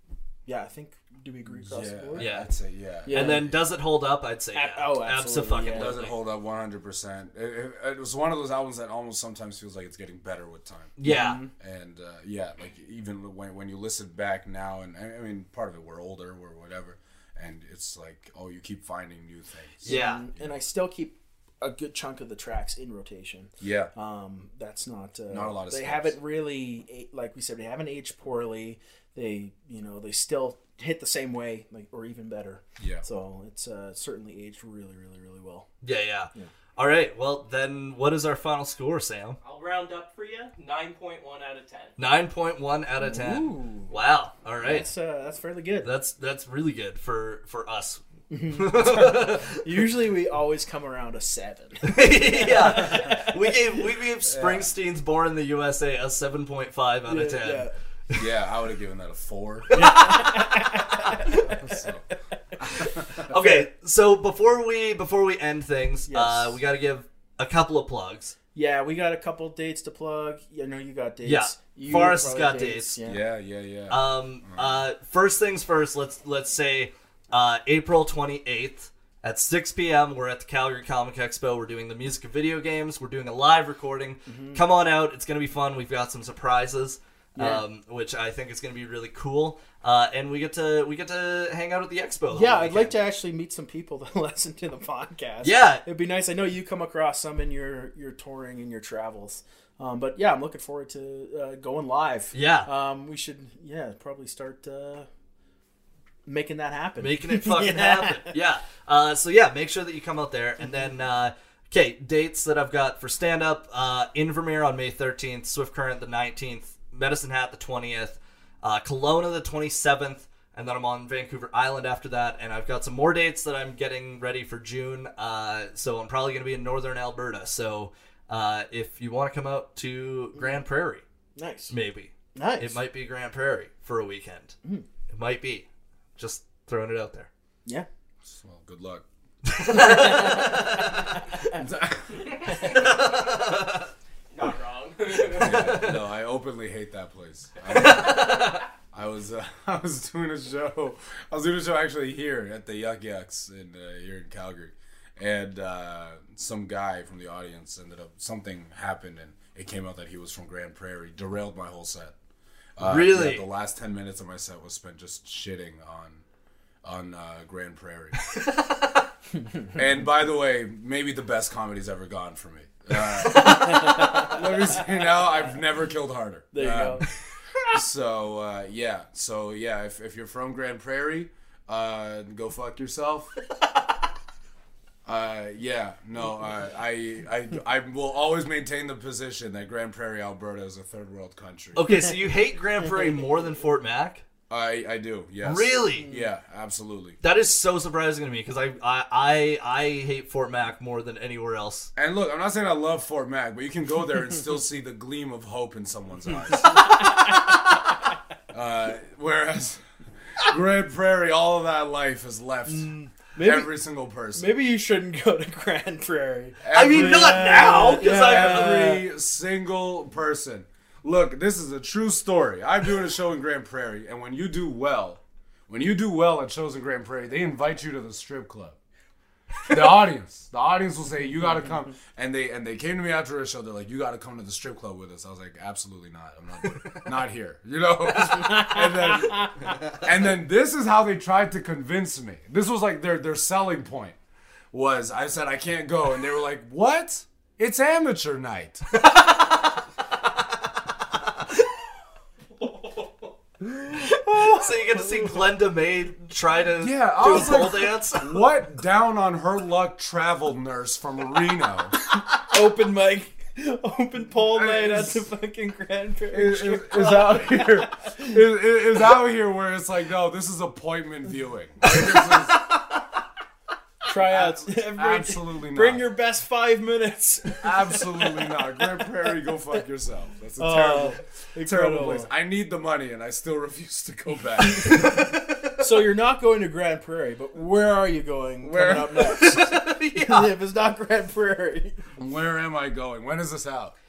yeah. I think do we agree across the yeah, board? Yeah. i'd say yeah Yeah. and then does it hold up i'd say yeah. Ab- oh, absolutely, yeah. doesn't absolutely hold up 100% it, it, it was one of those albums that almost sometimes feels like it's getting better with time yeah mm-hmm. and uh, yeah, like even when when you listen back now, and I I mean, part of it we're older, we're whatever, and it's like, oh, you keep finding new things. yeah And, and I still keep a good chunk of the tracks in rotation. yeah, Um, that's not uh, Not a lot of They skips. haven't really, a- like we said, they haven't aged poorly. They, you know, they still hit the same way, like or even better. yeah. So it's uh, certainly aged really, really, really well. yeah yeah all right well then what is our final score sam I'll round up for you. 9.1 out of 10. 9.1 out of 10 Ooh. wow all right That's uh, that's fairly good. that's that's really good for for us Usually we always come around a seven. yeah, we gave we gave Springsteen's "Born in the USA" a seven point five out of ten. Yeah. yeah, I would have given that a four. So, Okay, so before we before we end things, uh, Yes. we got to give a couple of plugs. Yeah, we got a couple dates to plug. I know you got dates. Yeah. You Forrest's probably got have dates. Yeah. yeah, yeah, yeah. Um, uh, first things first, let's let's say uh, April twenty eighth at six p.m. We're at the Calgary Comic Expo. We're doing the music of video games. We're doing a live recording. Come on out; it's gonna be fun. We've got some surprises. Mm-hmm. Yeah. Um, which I think is going to be really cool, uh, and we get to we get to hang out at the expo. the Yeah, whole I'd like weekend. to actually meet some people that listen to the podcast. Yeah, It'd be nice. I know you come across some in your your touring and your travels. Um, but yeah, I'm looking forward to uh, going live. Yeah. Um, we should yeah, probably start uh, making that happen. making it fucking Yeah. happen. Yeah. Uh, so yeah, make sure that you come out there, and then uh, okay, dates that I've got for stand up: uh, Invermere on May thirteenth, Swift Current the nineteenth, Medicine Hat the twentieth, uh, Kelowna the twenty seventh. And then I'm on Vancouver Island after that, and I've got some more dates that I'm getting ready for June. Uh, so I'm probably going to be in northern Alberta. So uh, if you want to come out to Grand Prairie, Nice. maybe Nice. it might be Grand Prairie for a weekend. It might be. Just throwing it out there. Yeah. well, good luck. Not wrong. Yeah, no, I openly hate that place. I, I was uh, I was doing a show. I was doing a show actually here at the Yuck Yucks in uh, here in Calgary, and uh, some guy from the audience ended up something happened, and it came out that he was from Grand Prairie. Derailed my whole set. Uh, Really? yeah, the last ten minutes of my set was spent just shitting on on uh, Grand Prairie. and by the way, maybe the best comedy's ever gone for me. Uh, let me say now, I've never killed harder. There you Um, go. So uh, yeah, so yeah, if, if you're from Grand Prairie, uh, go fuck yourself. Uh, yeah, no, uh, I, I, I will always maintain the position that Grand Prairie, Alberta, is a third world country. Okay, so you hate Grand Prairie more than Fort Mac? I, I do. Yes. Really? Yeah, absolutely. That is so surprising to me because I, I I I hate Fort Mac more than anywhere else. And look, I'm not saying I love Fort Mac, but you can go there and still see the gleam of hope in someone's eyes. uh, whereas Grand Prairie, all of that life is left Maybe every single person. maybe you shouldn't go to Grand Prairie. I mean, Every- not now because yeah. I'm. every single person. Look, this is a true story. I'm doing a show in Grand Prairie, and when you do well, when you do well at shows in Grand Prairie, they invite you to the strip club. The audience, the audience will say, "You gotta come," and they and they came to me after a show. They're like, "You gotta come to the strip club with us." I was like, "Absolutely not. I'm not doing it. not here." You know. and then and then this is how they tried to convince me. This was like their their selling point was I said I can't go, and they were like, "What? It's amateur night." So you get to see Glenda May try to Yeah, I do a was like- pole dance. What down on her luck travel nurse from Reno? open mic, open poll night at It's- the fucking Grand Prairie. is, is, is out here is, is, is out here where it's like no this is appointment viewing Like, this is Tryouts. Every- absolutely not Bring your best five minutes. absolutely not Grand Prairie go fuck yourself that's a Oh, terrible terrible incredible. place I need the money and I still refuse to go back So you're not going to Grand Prairie, but where are you going? Where- Coming up next? if it's not Grand Prairie, where am I going when is this out